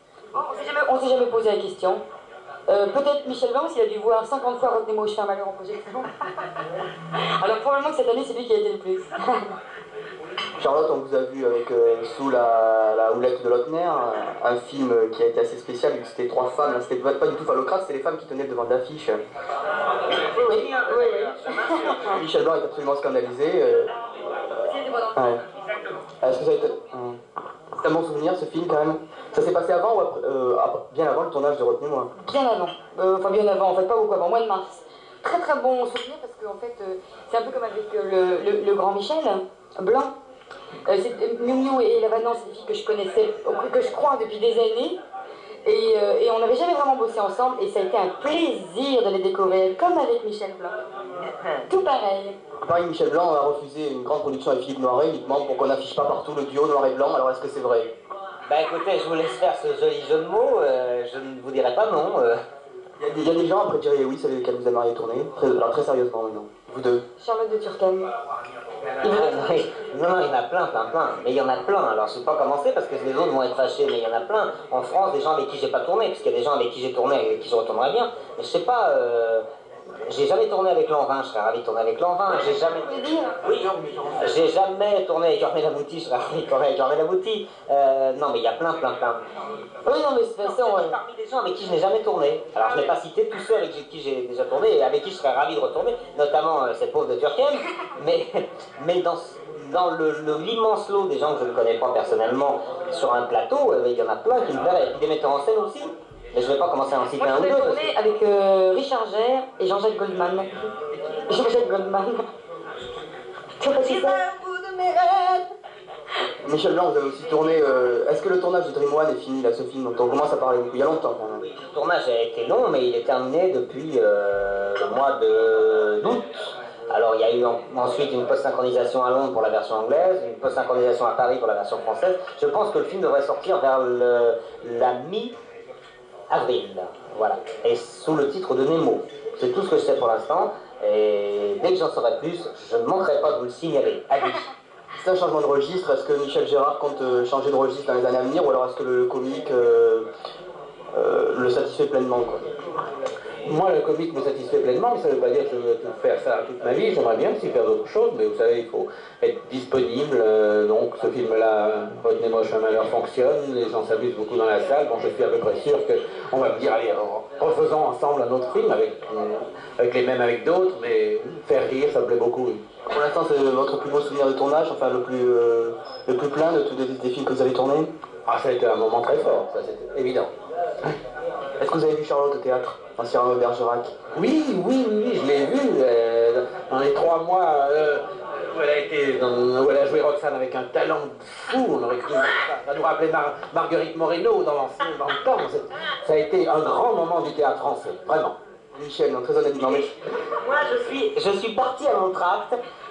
On ne s'est jamais posé la question. Euh, peut-être Michel Vance, il a dû voir 50 fois Rock Nemo, je fais un malheur en projection. Alors probablement que cette année, c'est lui qui a été le plus. Charlotte, on vous a vu avec euh, Sous la, la, houlette de Lotner, un film qui a été assez spécial, vu que c'était trois femmes, c'était pas du tout phallocrate, c'était les femmes qui tenaient devant l'affiche. Oui, oui, oui. Michel Blanc est absolument scandalisé. Euh, Est-ce que ça a été... C'est un bon souvenir ce film quand même Ça s'est passé avant ou après, euh, bien avant le tournage de Retenez-moi? Bien avant, euh, enfin bien avant, en fait pas beaucoup avant, mois de mars. Très très bon souvenir parce qu'en fait euh, c'est un peu comme avec le, le, grand Michel Blanc. Miu Miu et Lavana, c'est des filles que je connaissais, que je crois depuis des années. Et, et on n'avait jamais vraiment bossé ensemble et ça a été un plaisir de les découvrir, comme avec Michel Blanc. Tout pareil. Pareil, Michel Blanc a refusé une grande production avec Philippe Noiret uniquement pour qu'on n'affiche pas partout le duo noir et blanc. Alors est-ce que c'est vrai? Bah écoutez, je vous laisse faire ce joli jeu de mots. Euh, je ne vous dirai pas non. Euh. Il, y a des, gens après Thierry Lewis avec lesquels vous aimeriez tourner très, Alors très sérieusement maintenant. Vous deux Charlotte de Turquem. Non, non, il y en a plein, plein, plein. Mais il y en a plein. Alors je ne pas commencer parce que les autres vont être fâchés, mais il y en a plein. En France, des gens avec qui j'ai pas tourné, parce qu'il y a des gens avec qui j'ai tourné et avec qui je retournerai bien. Mais je sais pas. Euh, j'ai jamais tourné avec Lanvin, je serais ravi de tourner avec Lanvin. J'ai jamais. Oui, j'ai jamais tourné avec Ormé Labouti, je serais ravi de tourner avec Ormé Labouti. Euh, non, mais il y a plein, plein, plein. Oui, non, mais de toute façon. Parmi des gens avec qui je n'ai jamais tourné. Alors, je n'ai pas cité tous ceux avec qui j'ai déjà tourné et avec qui je serais ravi de retourner, notamment euh, cette pauvre de Turquem. Mais, mais dans, dans l'immense lot des gens que je ne connais pas personnellement sur un plateau, euh, il y en a plein qui me plairaient. Et puis des metteurs en scène aussi. Mais je ne vais pas commencer à en citer un ou deux. tourner avec euh, Richard Gere et Jean-Jacques Goldman. Jean-Jacques Goldman. Tu vois ça Michel Blanc, vous avez aussi tourné. Euh, est-ce que le tournage de Dream One est fini là, ce film dont on commence à parler il y a longtemps quand même? Le tournage a été long, mais il est terminé depuis euh, le mois d'août. Alors il y a eu ensuite une post-synchronisation à Londres pour la version anglaise, une post-synchronisation à Paris pour la version française. Je pense que le film devrait sortir vers la mi avril. Voilà. Et sous le titre de Nemo. C'est tout ce que je sais pour l'instant. Et dès que j'en saurai plus, je ne manquerai pas de vous le signaler. Allez. C'est un changement de registre. Est-ce que Michel Gérard compte euh, changer de registre dans les années à venir ou alors est-ce que le comique euh, euh, le satisfait pleinement moi, le comique me satisfait pleinement, mais ça ne veut pas dire que je veux faire ça toute ma vie. J'aimerais bien aussi faire d'autres choses, mais vous savez, il faut être disponible. Euh, donc, ce film-là, Retenez-moi, un malheur fonctionne. Les gens s'amusent beaucoup dans la salle. Bon, je suis à peu près sûr qu'on va me dire, allez, refaisons ensemble un autre film avec, euh, avec les mêmes, avec d'autres, mais faire rire, ça me plaît beaucoup. Pour l'instant, c'est votre plus beau souvenir de tournage, enfin le plus, euh, le plus plein de tous les, films que vous avez tournés? Ah, ça a été un moment très fort, ça c'est évident. Est-ce que vous avez vu Charlotte au théâtre en Cyrano Bergerac? Oui, oui, oui, je l'ai vu euh, dans les trois mois euh, où, elle a été où elle a joué Roxane avec un talent fou. On aurait cru ça, nous rappelait Marguerite Moreno dans l'ancien, dans le temps. Ça a été un grand moment du théâtre français, vraiment. Michel, non, très honnêtement. Mais... Moi, je suis, je suis parti à l'entracte